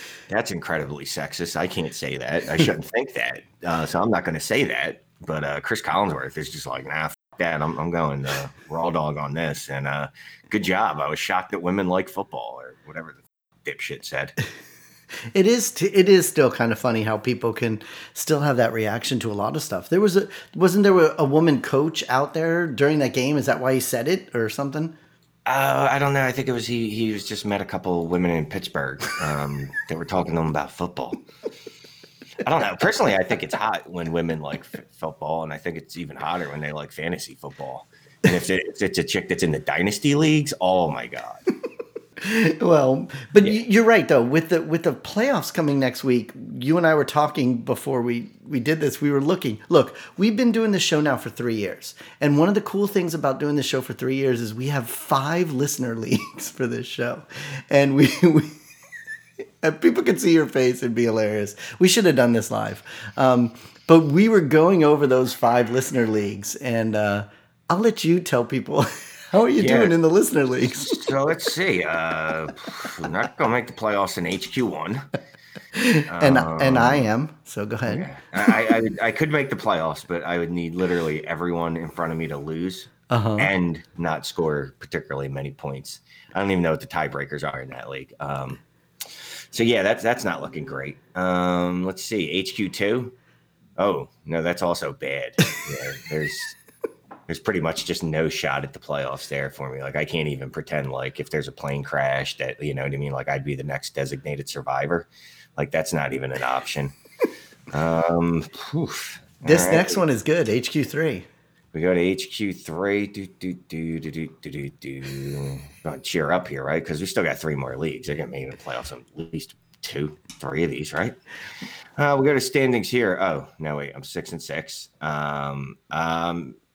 that's incredibly sexist. I can't say that. I shouldn't think that. Uh, so I'm not going to say that. But uh, Chris Collinsworth is just like, nah, f- that. I'm, I'm going uh, raw dog on this. And uh, good job. I was shocked that women like football or whatever the dipshit said. It is t- it is still kind of funny how people can still have that reaction to a lot of stuff. There was a wasn't there a, woman coach out there during that game? Is that why he said it or something? Uh, I don't know. I think it was he. He was just met a couple women in Pittsburgh um, that were talking to him about football. I don't know. Personally, I think it's hot when women like f- football, and I think it's even hotter when they like fantasy football. And if, it, if it's a chick that's in the dynasty leagues, oh my god! Well, but y you're right though. With the with the playoffs coming next week, you and I were talking before we we did this. We were looking. Look, we've been doing this show now for three years, and one of the cool things about doing this show for three years is we have five listener leagues for this show, and we. we and people could see your face and be hilarious. We should have done this live, um, but we were going over those five listener leagues, and uh, I'll let you tell people how are you Yeah. doing in the listener leagues. So let's see. Uh, we're not gonna make the playoffs in HQ one. and and I am. So go ahead. I, I, I, I could make the playoffs, but I would need literally everyone in front of me to lose Uh-huh. and not score particularly many points. I don't even know what the tiebreakers are in that league. Um, so yeah, that's that's not looking great. Um, let's see, HQ two. Oh no, that's also bad. Yeah, there's there's pretty much just no shot at the playoffs there for me. Like I can't even pretend like if there's a plane crash that you know what I mean. Like I'd be the next designated survivor. Like that's not even an option. um, oof. This right. next one is good. HQ three. We go to HQ three. Do do do do do do do do. cheer up here, right? Because we still got three more leagues. They're gonna make the playoffs on at least two, three of these, right? Uh, we go to standings here. Oh no, wait, I'm six and six. Um, um,